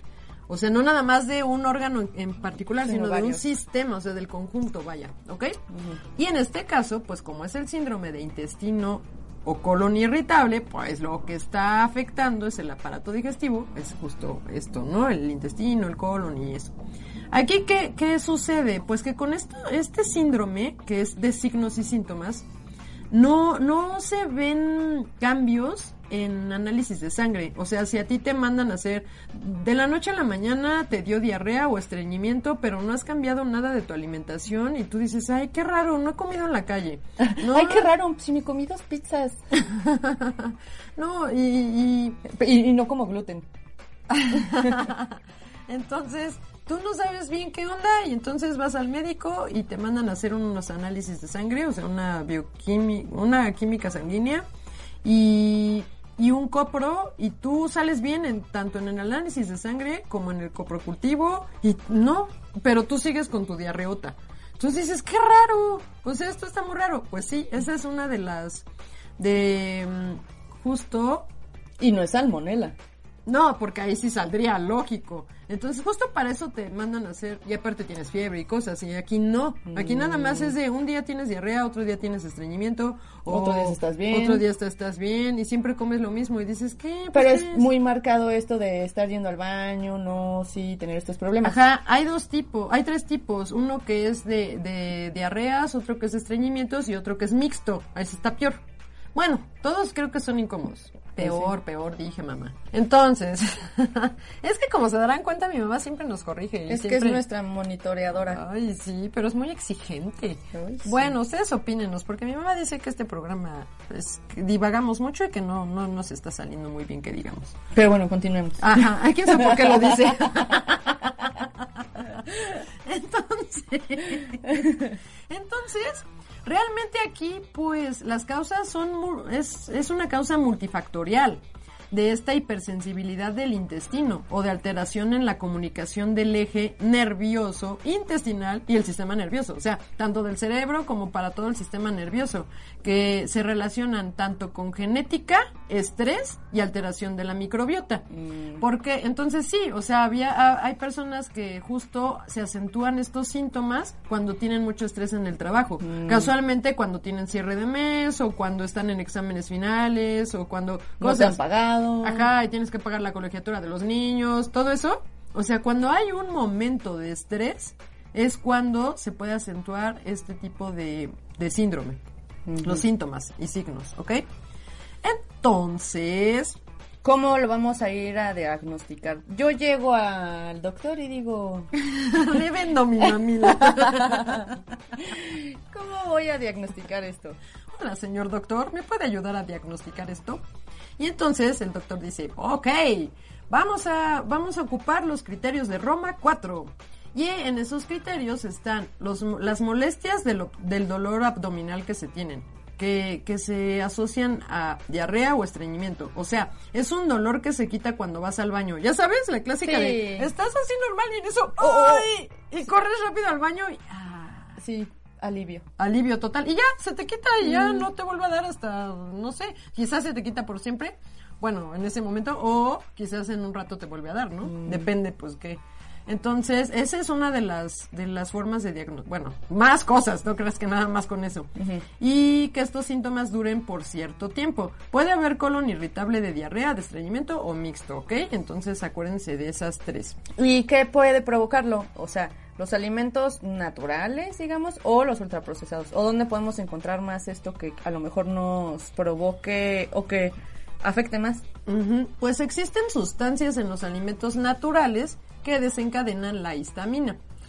O sea, no nada más de un órgano en, particular, Sino sino, de un sistema, o sea, del conjunto, vaya, ¿ok? Y en este caso, pues como es el síndrome de intestino o colon irritable, pues lo que está afectando es el aparato digestivo, es justo esto, ¿no? El intestino, el colon y eso. Aquí, ¿qué, qué sucede? Pues que con esto, este síndrome, que es de signos y síntomas, no, no se ven cambios en análisis de sangre. O sea, si a ti te mandan a hacer de la noche a la mañana te dio diarrea o estreñimiento, pero no has cambiado nada de tu alimentación y tú dices, ay, qué raro, no he comido en la calle. No, Ay, qué raro, si me comí dos pizzas. no, y, y Y, y no como gluten. entonces tú no sabes bien qué onda y entonces vas al médico y te mandan a hacer unos análisis de sangre, o sea, una bioquímica, una química sanguínea y, y un copro y tú sales bien en, tanto en el análisis de sangre como en el coprocultivo y no, pero tú sigues con tu diarreota. Entonces dices, qué raro, sea, esto está muy raro. Pues sí, esa es una de las, de, mm, justo Y no es salmonela. No, porque ahí sí saldría lógico. Entonces, justo para eso te mandan a hacer, y aparte tienes fiebre y cosas, y aquí no. Aquí nada más es de un día tienes diarrea, otro día tienes estreñimiento, o Otro día estás bien. Otro día estás, bien, y siempre comes lo mismo, y dices, ¿qué? Pero es ¿qué muy marcado esto de estar yendo al baño, no, sí, tener estos problemas. Ajá, hay dos tipos, hay tres tipos. Uno que es de, de diarreas, otro que es estreñimientos y otro que es mixto. Ese está peor. Bueno, todos creo que son incómodos. Peor, peor, dije mamá. Entonces, es que como se darán cuenta, mi mamá siempre nos corrige. Es que es nuestra monitoreadora. Ay, sí, pero es muy exigente. Ay, sí. Bueno, ustedes opínenos, porque mi mamá dice que este programa, pues, que divagamos mucho y que no, no nos está saliendo muy bien, que digamos. Pero bueno, continuemos. Ajá, hay quién sabe por qué lo dice. Entonces, entonces, Realmente aquí, pues, las causas son, es, es una causa multifactorial de esta hipersensibilidad del intestino o de alteración en la comunicación del eje nervioso intestinal y el sistema nervioso, o sea, tanto del cerebro como para todo el sistema nervioso, que se relacionan tanto con genética, estrés y alteración de la microbiota. Porque entonces sí, o sea, había ha- hay personas que justo se acentúan estos síntomas cuando tienen mucho estrés en el trabajo. Casualmente cuando tienen cierre de mes o cuando están en exámenes finales o cuando No te han pagado. Ajá, y tienes que pagar la colegiatura de los niños, todo eso. O sea, cuando hay un momento de estrés, es cuando se puede acentuar este tipo de, de síndrome. Los síntomas y signos, ¿ok? Entonces, ¿Cómo lo vamos a ir a diagnosticar? Yo llego al doctor y digo, le vendo mi mamila. ¿cómo voy a diagnosticar esto? Hola, señor doctor, ¿me puede ayudar a diagnosticar esto? Y entonces el doctor dice, ok, vamos a, vamos a ocupar los criterios de Roma 4. Y en esos criterios están los, las molestias de lo- del dolor abdominal que se tienen, que, que se asocian a diarrea o estreñimiento. O sea, es un dolor que se quita cuando vas al baño. Ya sabes, la clásica Sí. de, estás así normal y en eso, Oh, oh. ¡ay! Y corres rápido al baño y... ah, Sí, alivio. alivio total. Y ya, se te quita y ya no te vuelve a dar hasta, no sé, quizás se te quita por siempre, bueno, en ese momento, o quizás en un rato te vuelve a dar, ¿no? Depende, pues, qué. Entonces, esa es una de las, de las formas de diagnóstico. Bueno, más cosas, no creas que nada más con eso. Y que estos síntomas duren por cierto tiempo. Puede haber colon irritable de diarrea, de estreñimiento o mixto, ¿ok? Entonces, acuérdense de esas tres. ¿Y qué puede provocarlo? O sea, los alimentos naturales, digamos, o los ultraprocesados. ¿O dónde podemos encontrar más esto que a lo mejor nos provoque o que afecte más? Pues existen sustancias en los alimentos naturales que desencadenan la histamina,